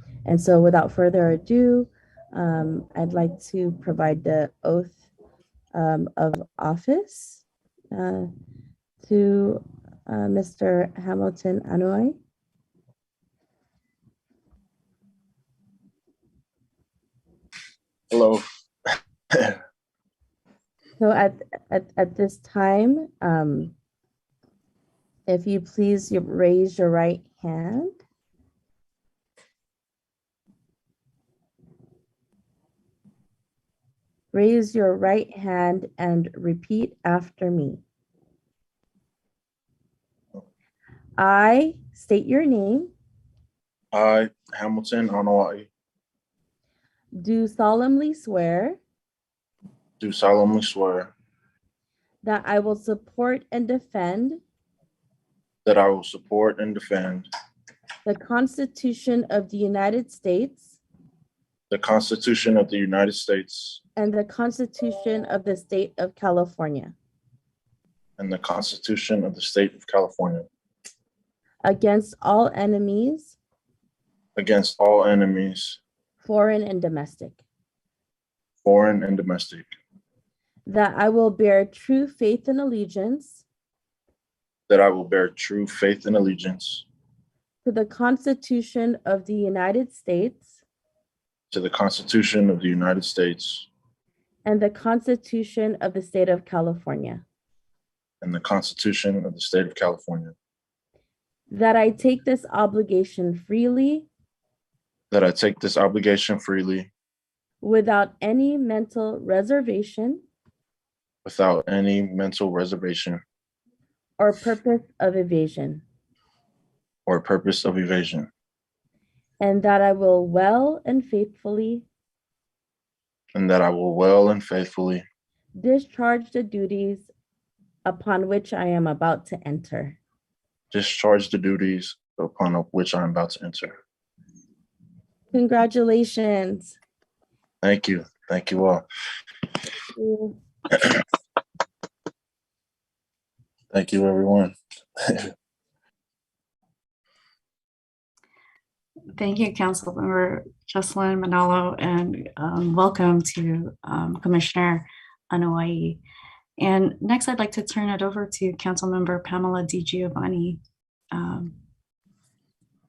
And so without further ado, um, I'd like to provide the oath um, of office uh, to uh, Mr. Hamilton Anoy. Hello. So at, at, at this time, um, if you please you raise your right hand. Raise your right hand and repeat after me. I state your name, I, Hamilton Anawai, do solemnly swear do solemnly swear that I will support and defend that I will support and defend the Constitution of the United States the Constitution of the United States And the Constitution of the State of California and the Constitution of the State of California against all enemies, against all enemies, foreign and domestic. foreign and domestic, That I will bear true faith and allegiance that I will bear true faith and allegiance to the Constitution of the United States to the Constitution of the United States and the Constitution of the State of California. and the Constitution of the State of California, That I take this obligation freely that I take this obligation freely without any mental reservation without any mental reservation or purpose of evasion. or purpose of evasion, And that I will well and faithfully and that I will well and faithfully discharge the duties upon which I am about to enter. discharge the duties upon which I am about to enter. Congratulations. Thank you. Thank you all. Thank you, everyone. Thank you, Councilmember Jocelyn Manalo, and um, welcome to um, Commissioner Anawai. And next, I'd like to turn it over to Councilmember Pamela Di Giovanni. Um,